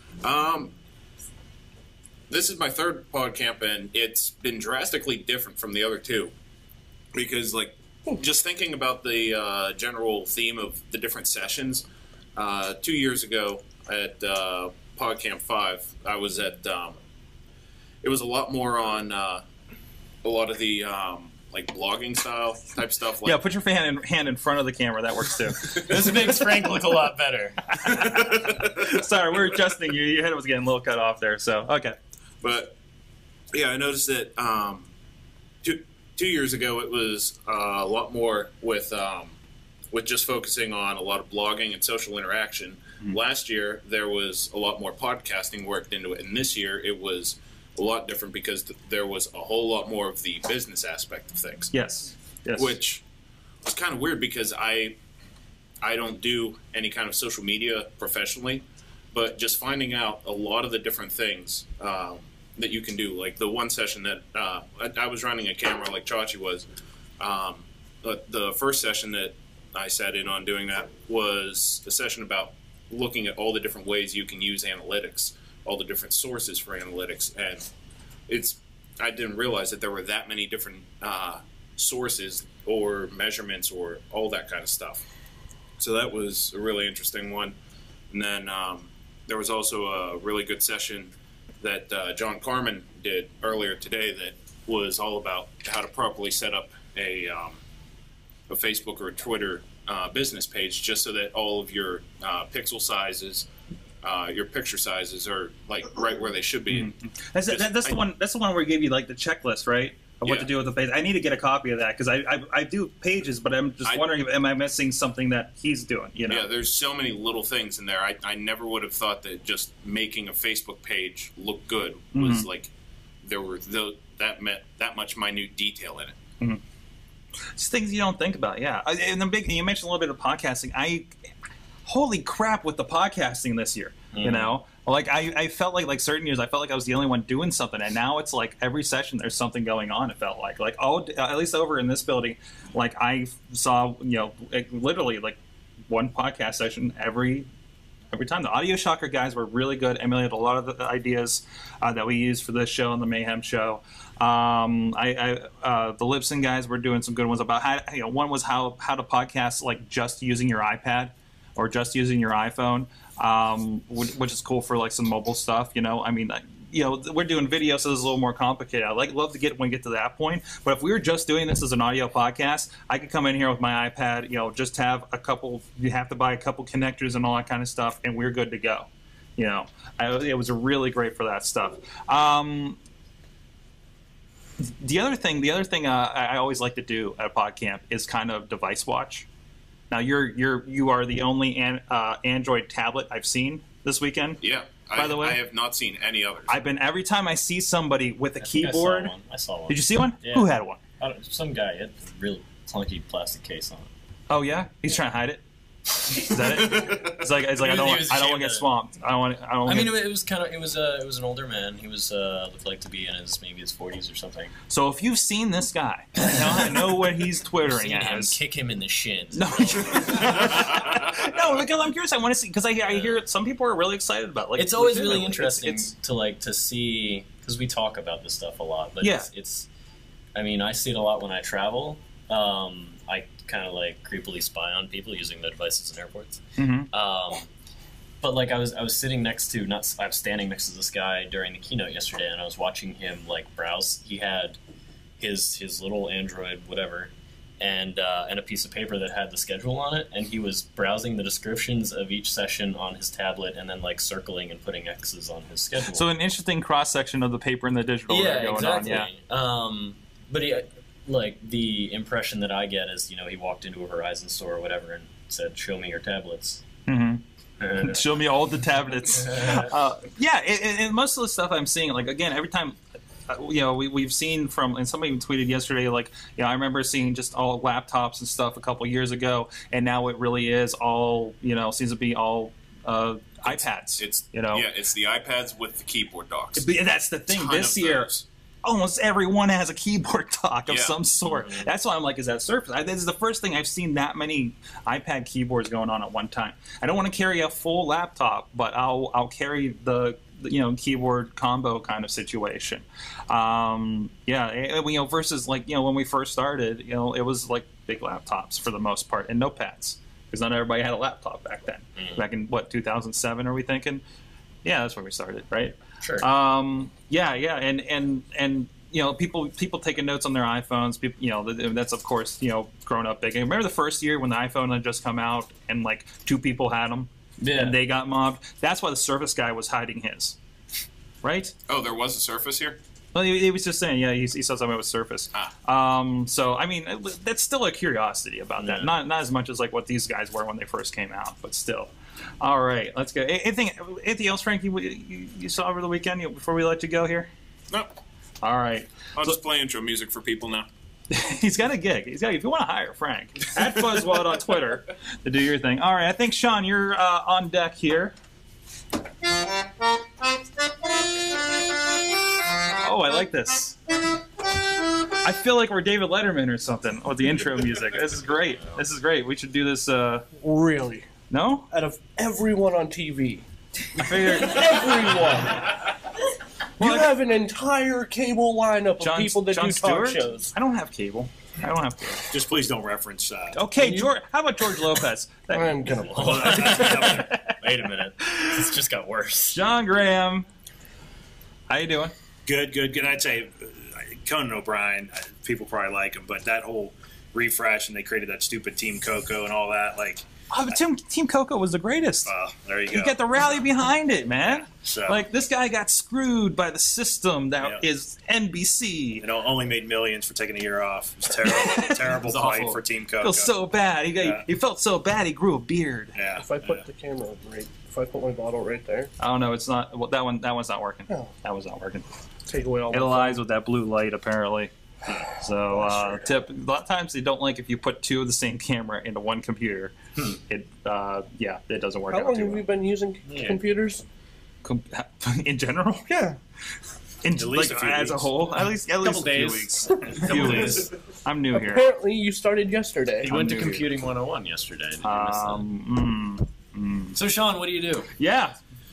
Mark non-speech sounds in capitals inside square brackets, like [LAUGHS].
Um, this is my third pod camp, and it's been drastically different from the other two because, like, just thinking about the uh, general theme of the different sessions. Uh, two years ago at uh, Pod Camp Five, I was at. Um, it was a lot more on uh, a lot of the um, like blogging style type stuff. Like Yeah, put your hand in, hand in front of the camera. That works too. [LAUGHS] this makes Frank look a lot better. [LAUGHS] Sorry, we were adjusting you. Your head was getting a little cut off there. So okay. But yeah, I noticed that um, two two years ago it was uh, a lot more with um, with just focusing on a lot of blogging and social interaction. Last year there was a lot more podcasting worked into it, and this year it was a lot different because th- there was a whole lot more of the business aspect of things Yes. Yes. which was kind of weird because I I don't do any kind of social media professionally, but just finding out a lot of the different things um, that you can do, like the one session that uh, I, I was running a camera like Chachi was, um, but the first session that I sat in on doing that was a session about looking at all the different ways you can use analytics, all the different sources for analytics, and it's I didn't realize that there were that many different uh, sources or measurements or all that kind of stuff. So that was a really interesting one. And then um, there was also a really good session that uh, John Carmen did earlier today that was all about how to properly set up a, um, a Facebook or Twitter uh, business page just so that all of your uh, pixel sizes, uh, your picture sizes are like right where they should be. That's, that, that's the one. That's the one where he gave you like the checklist, right? Of what Yeah. to do with the page. I need to get a copy of that because I, I I do pages, but I'm just I- wondering, if, am I missing something that he's doing? You know. Yeah, there's so many little things in there. I, I never would have thought that just making a Facebook page look good was Mm-hmm. like there were tho- that meant that much minute detail in it. It's things you don't think about. Yeah, I- and the big you mentioned a little bit of podcasting. I holy crap with the podcasting this year. You know, like I, I felt like like certain years I felt like I was the only one doing something, and now it's like every session there's something going on. It felt like like all at least over in this building, like I saw you know like, literally like one podcast session every. Every time the Audio Shocker guys were really good, emulated a lot of the ideas uh, that we used for this show and the Mayhem show. Um, I, I uh, the Lipson guys were doing some good ones about how you know one was how how to podcast like just using your iPad or just using your iPhone, um, which, which is cool for like some mobile stuff. You know, I mean, like, you know, we're doing video, so it's a little more complicated. I like love to get when we get to that point, but if we were just doing this as an audio podcast, I could come in here with my iPad, you know, just have a couple. You have to buy a couple connectors and all that kind of stuff, and we're good to go. You know, I, it was really great for that stuff. Um, the other thing, the other thing uh, I I always like to do at PodCamp is kind of device watch. Now you're you're you are the only an, uh, Android tablet I've seen this weekend. Yeah. By I, the way- I have not seen any others. I've been every time I see somebody with a I think keyboard. I saw one. I saw one. Did you see one? Yeah. Who had one? I don't, some guy had a real clunky plastic case on it. Oh yeah, he's trying to hide it. Is that it? It's like it's like I He don't was- he was want, ashamed I don't want to get of it. swamped. I don't want I don't. I wanna mean, get- it was kind of it was uh, it was an older man. He was uh, looked like to be in his maybe his forties or something. so if you've seen this guy, I know, I [LAUGHS] know what he's Seen twittering him as. kick him in the shins. No, no, because I'm curious. I want to see because I, I hear some people are really excited about. Like it's always legitimately, really interesting It's, it's, to like to see because we talk about this stuff a lot but Yeah. it's, it's i mean i see it a lot when i travel um, i kind of like creepily spy on people using the devices in airports Mhm. um, but like i was i was sitting next to not s- i was standing next to this guy during the keynote yesterday and i was watching him like browse he had his his little android whatever and uh, and a piece of paper that had the schedule on it, and he was browsing the descriptions of each session on his tablet, and then like circling and putting X's on his schedule. so an interesting cross section of the paper and the digital. that are yeah, going exactly. On, yeah. Um, but he, like the impression that I get is, you know, he walked into a Verizon store or whatever and said, "Show me your [LAUGHS] tablets." hmm Uh, [LAUGHS] Show me all the tablets. Uh, yeah, and- and, and most of the stuff I'm seeing, like again, every time, uh, you know, we, we've seen from, and somebody tweeted yesterday, like, you know, I remember seeing just all laptops and stuff a couple years ago, and now it really is all, you know, seems to be all uh, iPads. [LAUGHS] it's you know. yeah, it's the iPads with the keyboard docks. But that's the thing. Ton This of year, those. almost everyone has a keyboard [LAUGHS] dock of Yeah. Mm-hmm. some sort. That's why I'm like, is that Surface? I, this is the first thing I've seen that many iPad keyboards going on at one time. I don't want to carry a full laptop, but I'll I'll carry the the, you know keyboard combo kind of situation. Um, yeah, eh, eh, you know versus like you know when we first started, you know it was like big laptops for the most part and notepads because not everybody had a laptop back then. Mm. Back in what 2007 are we thinking? Yeah, that's where we started, right? sure. Um, yeah, yeah, and and and you know, people people taking notes on their iPhones. People, you know, th- that's of course you know grown up big. I remember the first year when the iPhone had just come out, and like two people had them, yeah. and they got mobbed. That's why the Surface guy was hiding his, right? Oh, there was a Surface here. Well, he, he was just saying, yeah, he, he saw something with Surface. Um, so I mean, it- that's still a curiosity about that. Ah. Yeah. Not not as much as like what these guys were when they first came out, but still. All right, let's go. A- Anything, anything else, Frankie? You, you, you saw over the weekend you- before we let you go here. No, All right. [LAUGHS] I'll So- just play intro music for people now. He's got a gig. He's got. If you want to hire Frank at Fuzzwad on Twitter to do your thing. All right, I think Sean, you're uh, on deck here. Oh, I like this. I feel like we're David Letterman or something with the intro music. This is great. This is great. We should do this. Uh, Really, no, out of everyone on TV, I [LAUGHS] figured. everyone. You Well, have an entire cable lineup of Jon- people that Jon do talk Stewart? shows. I don't have cable. I don't have cable. Just please don't reference. Uh, Okay, George. How about George Lopez? [LAUGHS] I'm gonna love Hold on. Wait a minute. This just got worse. John Graham. How you doing? Good, good, good. I'd say uh, Conan O'Brien. uh, People probably like him, but that whole refresh and they created that stupid Team Coco and all that. Like, Oh, but Team, Team Coco was the greatest. uh, there you go. You got the rally behind it, man. so, Like this guy got screwed by the system that Yeah. is you NBC. know, only made millions for taking a year off. It was [LAUGHS] terrible, terrible It's fight awful. for Team Coco. Feels so bad. He, got, Yeah. he felt so bad. He grew a beard. yeah, If I put yeah. the camera right, if I put my bottle right there, I don't know. It's not well, that one. That one's not working. Oh. That one's not working. take away all It the lies with that blue light apparently. So [SIGHS] uh, tip. A lot of times they don't like if you put two of the same camera into one computer. Hmm. It uh, yeah, it doesn't work How out long too have you been using computers? [LAUGHS] Com- in general. Yeah. In, At least like, a few as a weeks. whole, at least at least couple a few days. [LAUGHS] weeks. couple Few days. weeks. I'm new here. Apparently, you started yesterday. You went to I'm new here. Computing 101 yesterday. Did you miss Um, mm. that? So, Sean, what do you do? Yeah.